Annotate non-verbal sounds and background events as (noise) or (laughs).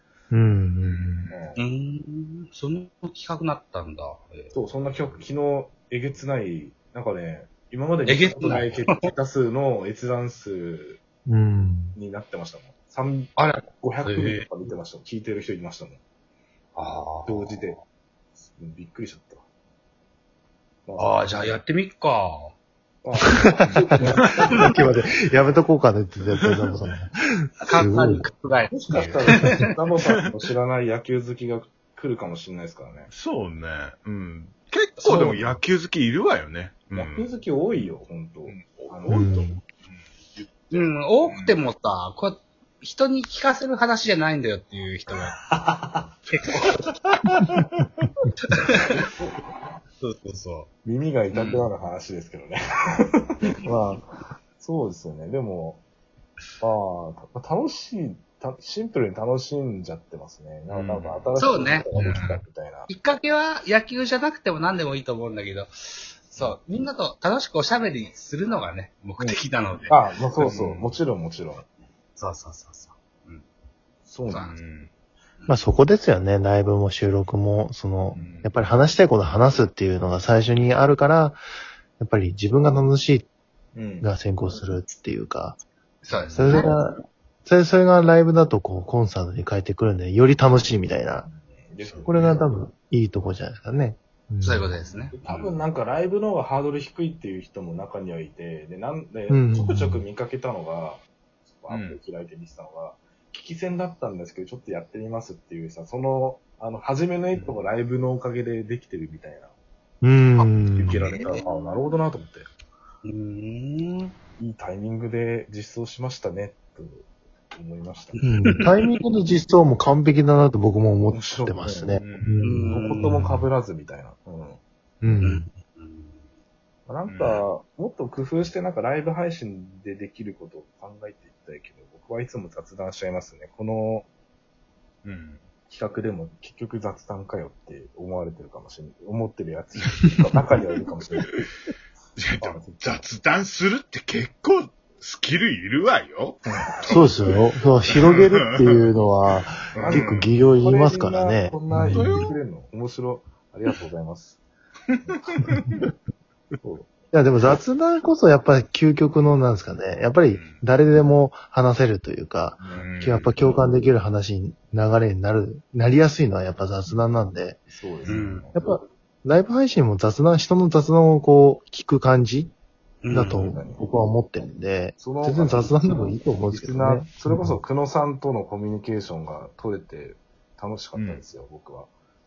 うんううん。んたね。うーん。その企画になったんだ。えそう、そんな曲、昨日、えげつない、なんかね、今までえげつない結果数の閲覧数 (laughs) うん。になってましたもん。三あれ500人とか出てましたもん。聞いてる人いましたもん。あ同時で。びっくりしちゃった。あ。ああ、じゃあやってみっか。まあさっき (laughs) まで、やめとこうかねって言ってたやつだもんそれ簡単に覆え (laughs) もしかしたら、ナノさんの知らない野球好きが来るかもしれないですからね。そうね。うん。結構でも野球好きいるわよね。うん野球好き多いよ、ほんと。うんあ多いとう。思うんうん、多くてもさ、こう、人に聞かせる話じゃないんだよっていう人が。結構。そうそうそ耳が痛くなる話ですけどね。 (laughs) まあ、そうですよね。でも、まあ、た楽しい、たシンプルに楽しんじゃってますね。なんかなんか新しいそうねことができたみたいなう。。きっかけは野球じゃなくても何でもいいと思うんだけど、そう、みんなと楽しくおしゃべりするのがね、目的なので。あ、まあそうそう、うんもちろんもちろん。そうそうそうそう。そうなんです。うんまあそこですよね、ライブも収録も、そのうん、やっぱり話したいこと話すっていうのが最初にあるから、やっぱり自分が楽しいうん。が先行するっていうか、そうですそれね。が、それそれがライブだとこうコンサートに変えてくるんで、より楽しいみたいな。ですこれが多分いいとこじゃないですかね。んそういうことですね。多分なんかライブの方がハードル低いっていう人も中にはいて、で、なんでう、んちょくちょく見かけたのが、うアんップ開いてみてたのが、聞き戦だったんですけど、ちょっとやってみますっていうさ、その、あの、初めの一歩がライブのおかげでできてるみたいな、うん受。けられた。あ、なるほどなと思って。うーん。いいタイミングで実装しましたね、と思いました。うんタイミングの実装も完璧だなと僕も思ってますね。面うんどことも被らずみたいな。うん。うん。なんか、もっと工夫してなんかライブ配信でできることを考えていきたいけど、僕はいつも雑談しちゃいますね。このうん。企画でも結局雑談かよって思われてるかもしれない。思ってるやつ、中にはいるかもしれない。いやでも雑談するって結構スキルいるわよ。そうですよ。そう広げるっていうのは、うん結構技 (laughs) 量言いますからね。これみんなこんなう言っんてくれるの面白い。ありがとうござい (laughs) ます。そういや、でも雑談こそやっぱり究極のなんですかね。やっぱり誰でも話せるというか、うんやっぱ共感できる話に、流れになる、なりやすいのはやっぱ雑談なんで、そうですうねん。やっぱライブ配信も雑談、人の雑談をこう、聞く感じうんだと僕は思ってるんで、その全然雑談でもいいと思うんリですけスどナーね。それこそ久野さんとのコミュニケーションが取れて楽しかったですよ、僕 (laughs) は。